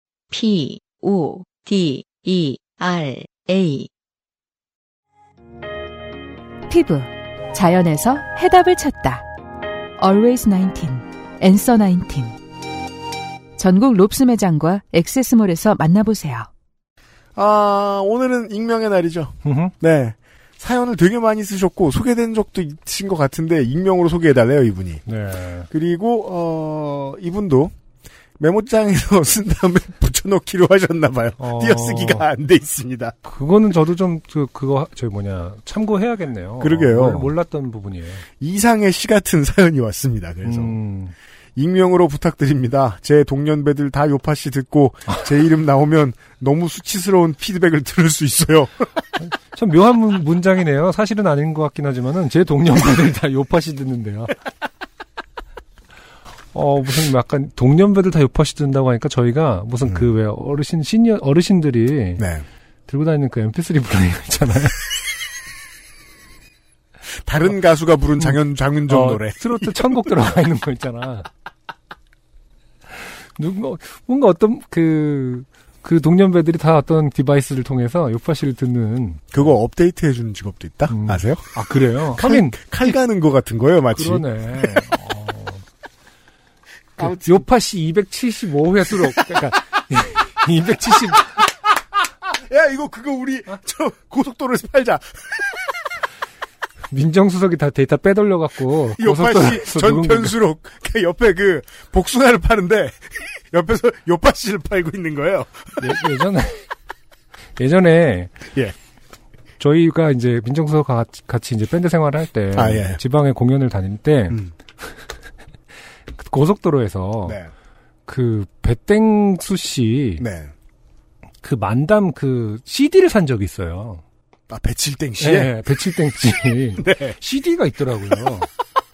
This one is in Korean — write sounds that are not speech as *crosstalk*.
P, O, D, E, R, A. 피부 자연에서 해답을 찾다. Always 19, Answer 19. 전국 롭스 매장과 액세스몰에서 만나보세요. 아, 오늘은 익명의 날이죠. 음흠. 네. 사연을 되게 많이 쓰셨고, 소개된 적도 있으신 것 같은데, 익명으로 소개해달래요, 이분이. 네. 그리고, 어, 이분도 메모장에서 *laughs* 쓴 다음에 붙여넣기로 하셨나봐요. 어. 띄어쓰기가 안 돼 있습니다. 그거는 저도 좀, 그, 그거, 저 뭐냐, 참고해야겠네요. 그러게요. 뭘 몰랐던 부분이에요. 이상의 시 같은 사연이 왔습니다. 그래서. 음, 익명으로 부탁드립니다. 제 동년배들 다 요파씨 *laughs* 듣고, 제 이름 나오면 너무 수치스러운 피드백을 들을 수 있어요. 참 묘한 문, 문장이네요. 사실은 아닌 것 같긴 하지만은, 제 동년배들 다 요파시 듣는데요. *laughs* 어, 무슨 약간, 동년배들 다 요파시 듣는다고 하니까 저희가 무슨 음. 그 왜 어르신, 시니어, 어르신들이 네. 들고 다니는 그 mp3 플레이어 있잖아요. 다른 가수가 부른 장현, 그 장윤정 어, 노래. 트로트 천곡 들어가 있는 거 있잖아. 누가 뭔가 어떤 그, 그 동년배들이 다 어떤 디바이스를 통해서 요파씨를 듣는. 그거 업데이트 해주는 직업도 있다? 음. 아세요? 아, 그래요? 칼, 하긴, 칼 가는 거 *laughs* 같은 거예요, 마치. 그러네. *laughs* 어. 그 요파씨 275회수로, 그러니까, *laughs* 270, 야, 이거 그거 우리 어? 저 고속도로에서 팔자. 민정수석이 다 데이터 빼돌려갖고. 요파씨 고속도로에서 누군가가 전편수록 그 옆에 그 복숭아를 파는데 *laughs* 옆에서 요파씨를 팔고 있는 거예요. 예, 전에 *laughs* 예전에 예. 저희가 이제 민정수석 같이, 같이 이제 밴드 생활을 할 때 아, 예. 지방에 공연을 다닐 때 음. *laughs* 고속도로에서 네, 그 배땡수 씨 그 네. 만담 그 CD를 산 적이 있어요. 아 배칠땡 씨의 예, 배칠땡 씨 *laughs* 네. CD가 있더라고요.